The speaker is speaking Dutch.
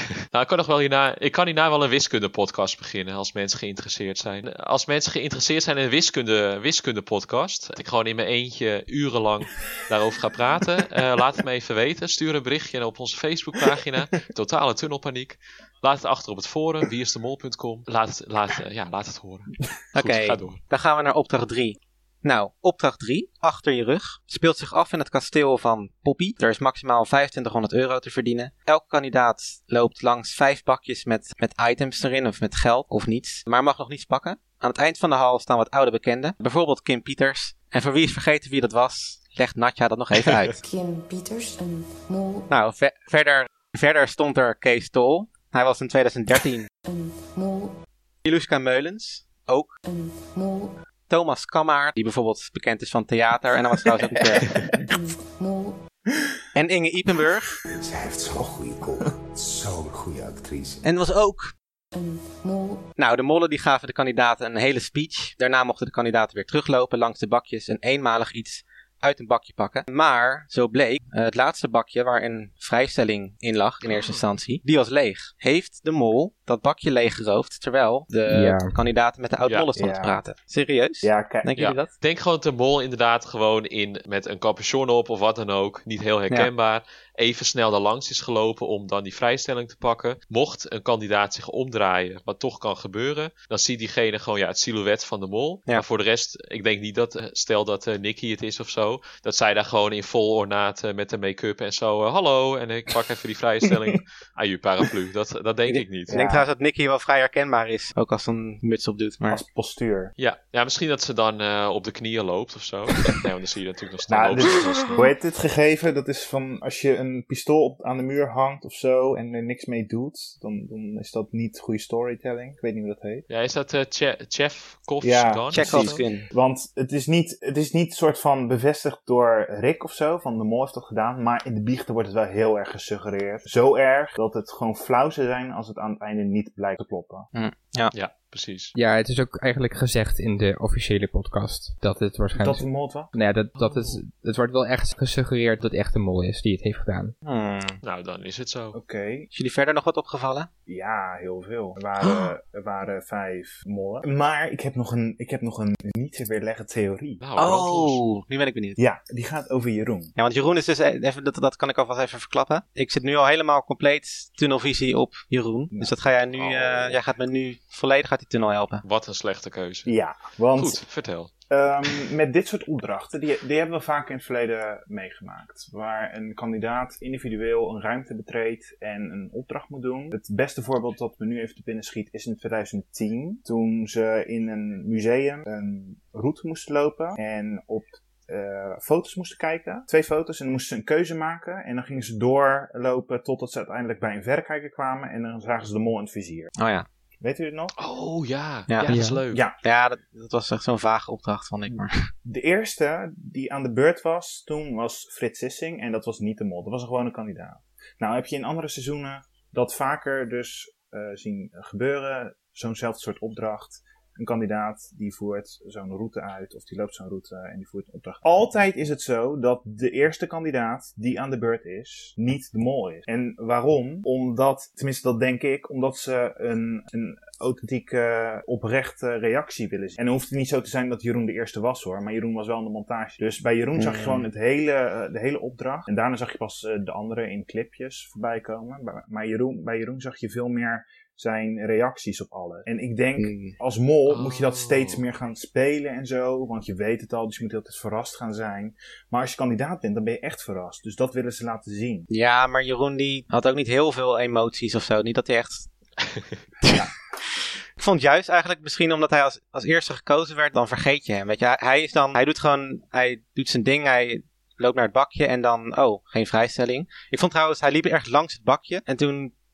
Nou, ik kan nog wel hierna, ik kan hierna wel een wiskundepodcast beginnen als mensen geïnteresseerd zijn. Als mensen geïnteresseerd zijn in een wiskunde, wiskundepodcast, dat ik gewoon in mijn eentje urenlang daarover ga praten, eh, laat het me even weten. Stuur een berichtje op onze Facebookpagina, Totale Tunnelpaniek. Laat het achter op het forum, wieisdemol.com. Laat, het- laat, eh, ja, laat het horen. Oké, Goed, ga door. dan gaan we naar opdracht 3. Nou, opdracht 3, achter je rug, speelt zich af in het kasteel van Poppy. Er is maximaal 2500 euro te verdienen. Elke kandidaat loopt langs vijf bakjes met, met items erin, of met geld, of niets, maar mag nog niets pakken. Aan het eind van de hal staan wat oude bekenden, bijvoorbeeld Kim Pieters. En voor wie is vergeten wie dat was, legt Natja dat nog even uit. Kim Pieters, een mol, nou, ve- verder, verder stond er Kees Tol. Hij was in 2013 een mol, Iluska Meulens, ook. een mol, Thomas Kammaert, die bijvoorbeeld bekend is van theater. En dan was trouwens ook een keer. een mol, En Inge Ipenburg. Zij heeft zo'n goede kop. Zo'n goede actrice. En was ook. een mol, Nou, de mollen die gaven de kandidaten een hele speech. Daarna mochten de kandidaten weer teruglopen langs de bakjes en eenmalig iets uit een bakje pakken. Maar, zo bleek, eh, het laatste bakje waar een vrijstelling in lag, in eerste instantie, die was leeg. Heeft de mol dat bakje leeggeroofd, terwijl de Ja. kandidaten met de oud-mollen Ja. stonden Ja. te praten? Serieus? Ja, kijk. Denken Ja. jullie dat? Ik denk gewoon dat de mol inderdaad gewoon in met een capuchon op of wat dan ook, niet heel herkenbaar, even snel daar langs is gelopen om dan die vrijstelling te pakken. Mocht een kandidaat zich omdraaien, wat toch kan gebeuren, dan ziet diegene gewoon ja, het silhouet van de mol. Ja. Maar voor de rest, ik denk niet dat, eh, stel dat eh, Nicky het is of zo, dat zij daar gewoon in vol ornaat eh, met de make-up en zo, eh, hallo, en ik pak even die vrijstelling aan je paraplu. Dat, dat denk ik niet. Ik denk trouwens dat Nicky wel vrij herkenbaar is, ook als ze een muts op doet. Maar... Als postuur. Ja, ja, misschien dat ze dan eh, op de knieën loopt of zo. nee, want dan zie je natuurlijk nog snel Nou, lopen. dus, hoe heet dit gegeven? Dat is van als je een pistool op, aan de muur hangt of zo en er niks mee doet, dan, dan is dat niet goede storytelling. Ik weet niet hoe dat heet. Ja, is dat eh Che- Chef Koffs Ja, Gun? Check precies. als gun. Want het is niet, het is niet soort van bevestigd door Rick of zo, van de mol heeft dat gedaan, maar in de biechten wordt het wel heel erg gesuggereerd. Zo erg dat het gewoon flauw zou zijn als het aan het einde niet blijkt te kloppen. Ja, precies. Ja, het is ook eigenlijk gezegd in de officiële podcast dat het waarschijnlijk... Dat de mol het was? Nou ja, dat, dat het, het wordt wel echt gesuggereerd dat het echt de mol is die het heeft gedaan. Hmm. Nou, dan is het zo. Oké, Is jullie verder nog wat opgevallen? ja, heel veel. Er waren, er waren vijf mollen. Maar ik heb nog een, ik heb nog een niet te weerleggen theorie. Nou, brandlos. Oh, nu ben ik benieuwd. Ja, die gaat over Jeroen. Ja, want Jeroen is dus, eh, even, dat, dat kan ik alvast even verklappen. Ik zit nu al helemaal compleet tunnelvisie op Jeroen. Dus dat ga jij nu, Oh. eh, jij gaat me nu volledig uit die tunnel helpen. Wat een slechte keuze. Ja, want Goed, vertel. Ehm, met dit soort opdrachten, die, die hebben we vaak in het verleden meegemaakt. Waar een kandidaat individueel een ruimte betreedt en een opdracht moet doen. Het beste voorbeeld dat me nu even te binnen schiet is in 2010. Toen ze in een museum een route moesten lopen en op eh, foto's moesten kijken. Twee foto's en dan moesten ze een keuze maken. En dan gingen ze doorlopen totdat ze uiteindelijk bij een verrekijker kwamen. En dan zagen ze de mol in het vizier. Oh ja. Weet u het nog? Oh ja, Ja. ja, dat is Ja. leuk. Ja. Ja, dat, dat was echt zo'n vage opdracht, vond ik. Maar. De eerste die aan de beurt was toen was Frits Sissing. En dat was niet de mol. Dat was gewoon een kandidaat. Nou heb je in andere seizoenen dat vaker dus eh, zien gebeuren. Zo'nzelfde soort opdracht. Een kandidaat die voert zo'n route uit. Of die loopt zo'n route en die voert een opdracht. Altijd is het zo dat de eerste kandidaat die aan de beurt is, niet de mol is. En waarom? Omdat, tenminste dat denk ik, omdat ze een, een authentieke, oprechte reactie willen zien. En dan hoeft het niet zo te zijn dat Jeroen de eerste was hoor, maar Jeroen was wel in de montage. Dus bij Jeroen zag je Mm. gewoon het hele, eh, de hele opdracht. En daarna zag je pas eh, de anderen in clipjes voorbij komen. Maar- Maar Jeroen, bij Jeroen zag je veel meer zijn reacties op alles. En ik denk, Hm. Mm. als mol moet je dat Oh. steeds meer gaan spelen en zo. Want je weet het al, dus je moet altijd verrast gaan zijn. Maar als je kandidaat bent, dan ben je echt verrast. Dus dat willen ze laten zien. Ja, maar Jeroen die had ook niet heel veel emoties of zo. Niet dat hij echt... Ja. Ik vond juist eigenlijk misschien omdat hij als, als eerste gekozen werd, dan vergeet je hem. Weet je, hij, hij is dan, hij doet gewoon, hij doet zijn ding, hij loopt naar het bakje en dan, oh, geen vrijstelling. Ik vond trouwens, hij liep erg langs het bakje en toen,